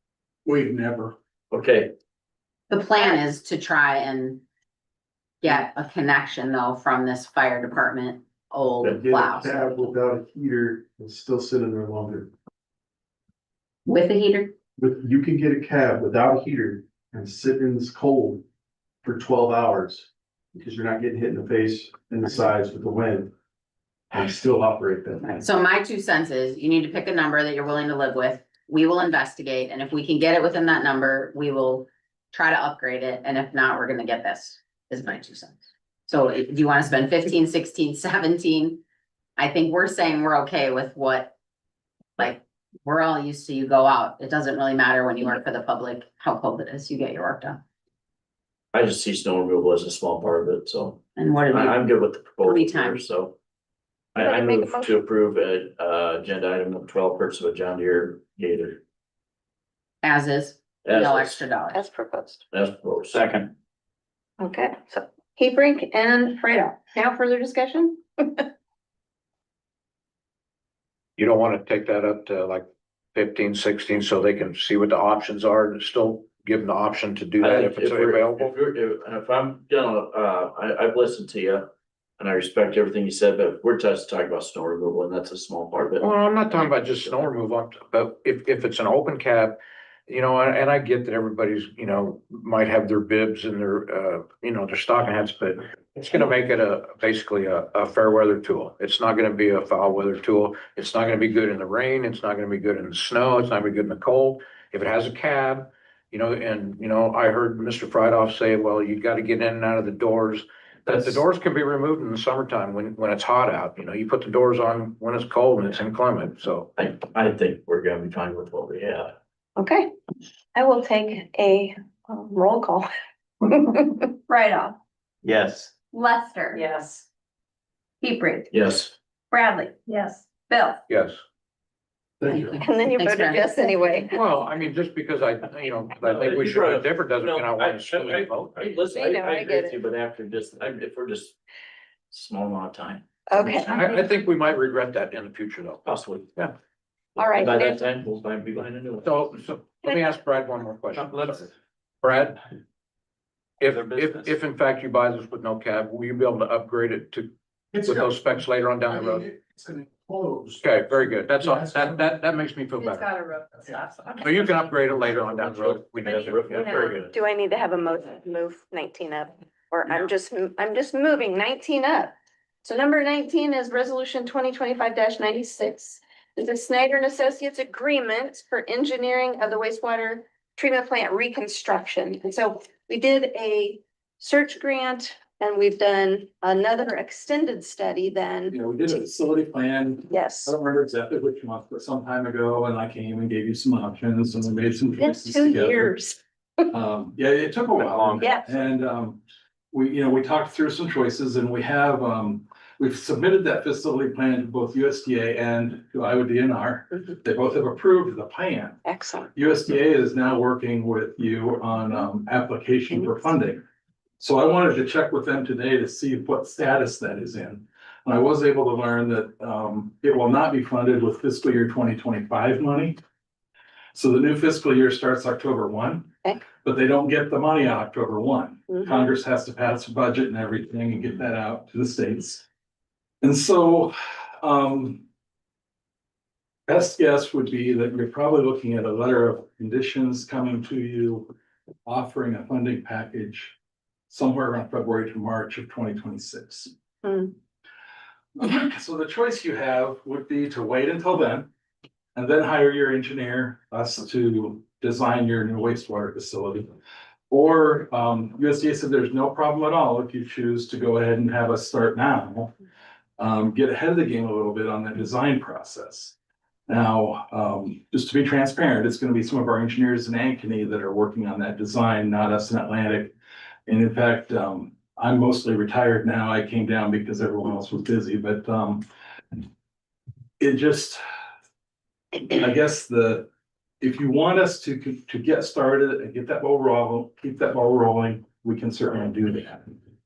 We've never, Okay, The plan is to try and get a connection though from this fire department been old getting plow tab without a heater and still sitting there longer. with a heater. But you can get a cab without a heater and sit in this cold for twelve hours. Because you're not getting hit in the face and the sides with the wind. And still operate that thing. So my two cents is you need to pick a number that you're willing to live with. We will investigate and if we can get it within that number, we will try to upgrade it. And if not, we're gonna get this is my two cents. So if you wanna spend 15, 16, 17, I think we're saying we're okay with what like, we're all used to you go out. It doesn't really matter when you work for the public, how cold it is, you get your work done. I just see snow removal as a small part of it, so And what I, do we, I'm good with the proposal Three times. here, so. I, Gotta I make a move to approve a, uh, agenda item of twelve purchase of a John Deere gator. as is, As no is- extra dollars. As proposed. As proposed. Second. Okay, so Hebrink and Fredo. Now further discussion? You don't wanna take that up to like fifteen, sixteen, so they can see what the options are and still give them the option to do that if it's we're- available? If you're, if- if I'm gonna, uh, I, I've listened to you and I respect everything you said, but we're just talking about snow removal and that's a small part of it. Well, I'm not talking about just snow removal, but if, if it's an open cab, you know, and and I get that everybody's, you know, might have their bibs and their, uh, you know, their stocking hats, but it's gonna make it a, basically a, a fair weather tool. It's not gonna be a foul weather tool. It's not gonna be good in the rain. It's not gonna be good in the snow. It's not gonna be good in the cold. If it has a cab, you know, and, you know, I heard Mr. Friedhoff say, well, you gotta get in and out of the doors. That the That's- doors can be removed in the summertime when, when it's hot out, you know, you put the doors on when it's cold and it's inclement, so. I, I think we're gonna be fine with what we have. Okay, I will take a um, roll call. Right off. Yes. Lester. Yes. Hebrink. Yes. Bradley. Yes. Bill. Yes, Thank you. And then you Thanks, voted Brad. yes anyway. well, I mean, just because I, you know, I think we should have different doesn't mean I want to sue the vote. Hey, listen, I I, know, I I agree get with it. you, but after just, I, if we're just small amount of time, Okay, I, I think we might regret that in the future though. possibly. Yeah. all right. By there's- that time, we'll find, be behind a new one. So, so let me ask Brad one more question. Let's, Brad? If, Other business. if, if in fact you buy this with no cab, will you be able to upgrade it to, It's, with got- those specs later on I down the road? mean, it's an enclosed. Okay, very good. That's all, that, that, that makes me feel better. a roof that stops on So you can upgrade it later on down the road. if We Has need a roof, yeah, to. very good. Do I need to have a motion to move nineteen up? Or I'm just, I'm just moving nineteen up. So number nineteen is resolution twenty twenty-five ninety-six. This is Snyder and Associates Agreement for Engineering of the Wastewater Treatment Plant Reconstruction. And so we did a search grant and we've done another extended study then. You know, we did a facility plan. Yes. I don't remember exactly which month, but some time ago, and I came and gave you some options and we made some It's choices two together. years. Um, yeah, it took a Been while. long. Yeah. And, um, we, you know, we talked through some choices and we have, um, we've submitted that facility plan to both USDA and to Iowa DNR. Mhm. They both have approved the plan. Excellent. USDA is now working with you on um application for funding. So I wanted to check with them today to see what status that is in. And I was able to learn that um it will not be funded with fiscal year twenty twenty-five money. So the new fiscal year starts October one, Okay. but they don't get the money on October one. Mhm. Congress has to pass a budget and everything and get that out to the states. And so, um. Best guess would be that you're probably looking at a letter of conditions coming to you, offering a funding package. Somewhere around February to March of twenty twenty-six. Hmm. So the choice you have would be to wait until then. And then hire your engineer, us to design your new wastewater facility. Or um USDA said there's no problem at all if you choose to go ahead and have us start now. Um, get ahead of the game a little bit on the design process. Now, um, just to be transparent, it's gonna be some of our engineers in Ankeny that are working on that design, not us in Atlantic. And in fact, um, I'm mostly retired now. I came down because everyone else was busy, but, um, it just, I guess the, if you want us to, to get started and get that ball rolling, keep that ball rolling, we can certainly do that.